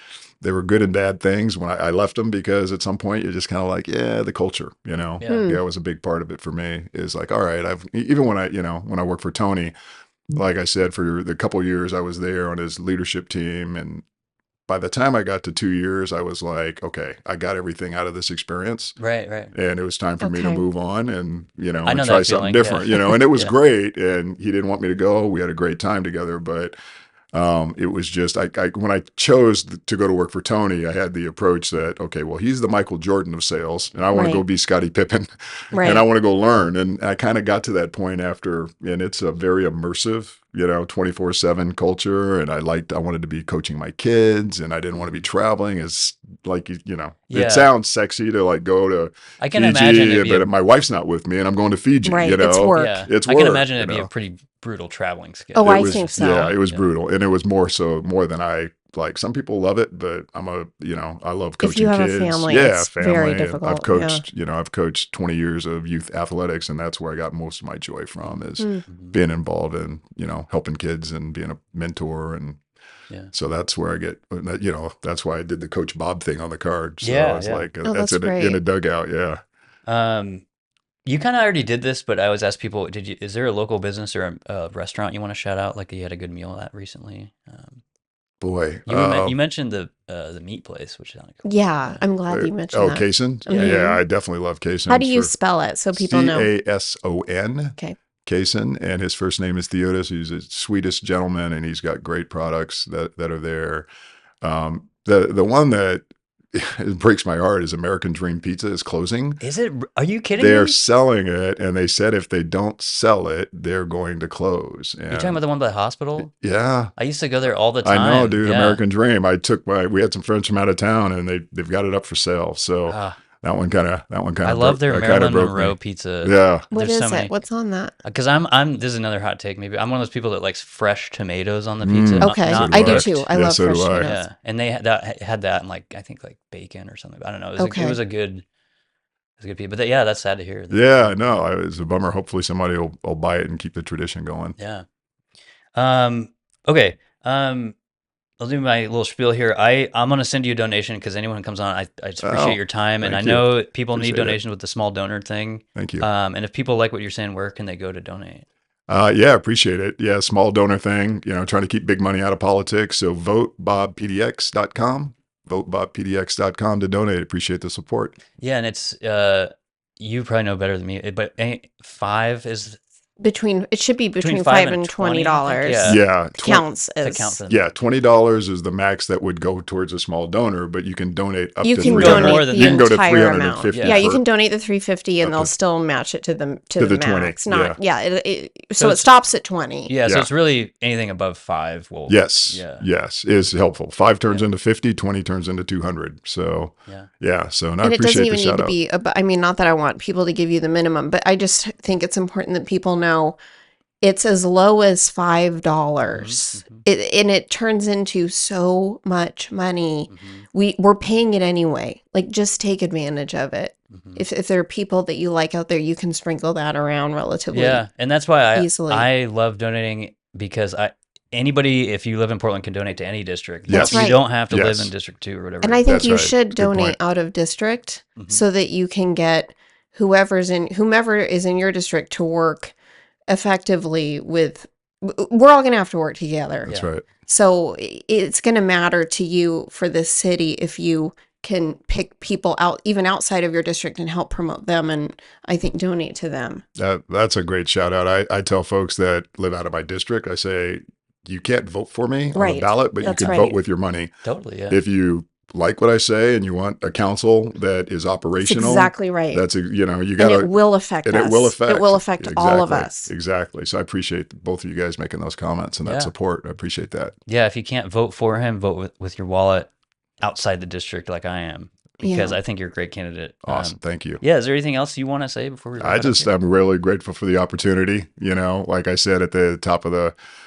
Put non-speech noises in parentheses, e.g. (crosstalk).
They were good and bad things when I, I left them because at some point you're just kind of like, yeah, the culture, you know, Yeah. Mm. yeah, it was a big part of it for me. Is like, all right, I've e, even when I, you know, when I worked for Tony, like I said, for the couple years I was there on his leadership team, and by the time I got to two years, I was like, okay, I got everything out of this experience, Right, right. and it was time for me to Okay. move on and you know I and know try that something feeling, yeah. different, you know. And it was (laughs) Yeah. great, and he didn't want me to go. We had a great time together, but um, it was just I, I when I chose th- to go to work for Tony, I had the approach that okay, well, he's the Michael Jordan of sales, and I want Right. to go be Scottie Pippen, (laughs) Right. and I want to go learn. And I kind of got to that point after, and it's a very immersive, you know, twenty four seven culture. And I liked, I wanted to be coaching my kids, and I didn't want to be traveling. It's like you, you know, Yeah. it sounds sexy to like go to I can imagine Fiji, it'd be but a- my wife's not with me, and I'm going to Fiji. Right, You know, it's work. Yeah, It's I work, can imagine you it'd be know. a pretty brutal traveling schedule. Oh, It I was- think so. Yeah, it was Yeah. brutal, and it was more so more than I like. Some people love it, but I'm a you know I love If coaching you have a kids. family, yeah, it's very and I've difficult, yeah. coached you know I've coached 20 years of youth athletics, and that's where I got most of my joy from is Mm. Mhm. being involved in you know helping kids and being a mentor, and Yeah. so that's where I get uh, you know that's why I did the Coach Bob thing on the card. So Yeah, I was yeah. like uh, Oh, that's, that's in, a, in great. a dugout, yeah. Um, you kind of already did this, but I always ask people: Did you? Is there a local business or a, a restaurant you want to shout out? Like you had a good meal at recently. Um, Boy, you, were men- um, you mentioned the uh, the meat place, which sounded cool. Yeah, I'm glad Uh, you mentioned Oh, that. Kason? Yeah. Yeah, I definitely love Kason. How do you spell it so people know? C A S O N. Okay. Kason, and his first name is Theodos. He's the sweetest gentleman, and he's got great products that, that are there. Um, the the one that (laughs) it breaks my heart is American Dream Pizza is closing. Is it? Are you kidding They're me? selling it, and they said if they don't sell it, they're going to close. You're talking And- about the one by the hospital? yeah, I used to go there all the time. I know, dude. Yeah. American Dream. I took my. We had some friends from out of town, and they they've got it up for sale. So Ah, that one kind of that one kind I of love their Marilyn Monroe rope. pizza. Yeah. What There's is so it? many- What's on that? Because I'm, I'm. This is another hot take. Maybe I'm one of those people that likes fresh tomatoes on the Mm. pizza. not- Okay, not I do cooked. too. I Yeah, love so do fresh I. tomatoes. Yeah, and they had that, had that in like I think like bacon or something. I don't know. It was, a, Okay. it was a good, it was a good pizza. But that, yeah, that's sad to hear. that- Yeah, no, I- it's a bummer. Hopefully, somebody will, will buy it and keep the tradition going. yeah. Um. Okay. Um. I'll do my little spiel here. I I'm gonna send you a donation because anyone who comes on, I I just appreciate Oh, your time, and I thank you. know people need Appreciate it. donations with the small donor thing. Thank you. Uh, Um. And if people like what you're saying, where can they go to donate? yeah, appreciate it. Yeah, small donor thing, you know, trying to keep big money out of politics. So vote bobpdx.com, vote bobpdx.com to donate. Appreciate the support. Yeah, and it's uh, you probably know better than me, eh, but eh, five is Between it should be between, five five and and twenty 20, I think, dollars. yeah. Yeah. twen- Counts the as Uh, count for them. Yeah, twenty dollars is the max that would go towards a small donor, but you can donate up you to can three $300. donate More hundred. the than that. You can go to entire amount. $350 Yeah, you for- can donate the 350 up and they'll to- still match it to the to, to the, the 20, max. Not yeah, it, it, so, So it it's- stops at 20. Yeah, so Yeah. it's really anything above five will Yes. Yeah. Yes, is helpful. Five turns Yeah. into 50, 20 turns into two hundred. So Yeah. yeah, so and I and it doesn't appreciate even the need shout to out. be ab- I mean not that I want people to give you the minimum, but I just think it's important that people know it's as low as $5. Mm-hmm. dollars Mhm, mhm, It, and it turns into so much money. mhm, We we're paying it anyway. Like just take advantage of it. Mm-hmm. mhm. If if there are people that you like out there, you can sprinkle that around relatively. yeah, and that's why I easily. I love donating because I anybody if you live in Portland can donate to any district. That's you right. don't have to Yes. live in District Two or whatever. And I think That's you right. should Good point. donate out of district Mhm. so that you can get whoever's in whomever is in your district to work effectively with w- we're all going to have to work together. That's Yeah. right. So i- it's going to matter to you for this city if you can pick people out even outside of your district and help promote them and I think donate to them. That that's a great shout out. I, I tell folks that live out of my district, I say you can't vote for me on the Right. ballot, but That's you can right. vote with your money. totally. Yeah. If you like what I say and you want a council that is That's operational, exactly right. that's a you know, you and gotta it will affect and us. it will affect It will affect all of Exactly. us. Exactly. So I appreciate both of you guys making those comments and that Yeah. support. I appreciate that. yeah, if you can't vote for him, vote with, with your wallet outside the district like I am because Yeah. I think you're a great candidate. Um, Awesome. Thank you. yeah, is there anything else you want to say before we? wrap I it up just here? I'm really grateful for the opportunity. You know, like I said at the top of the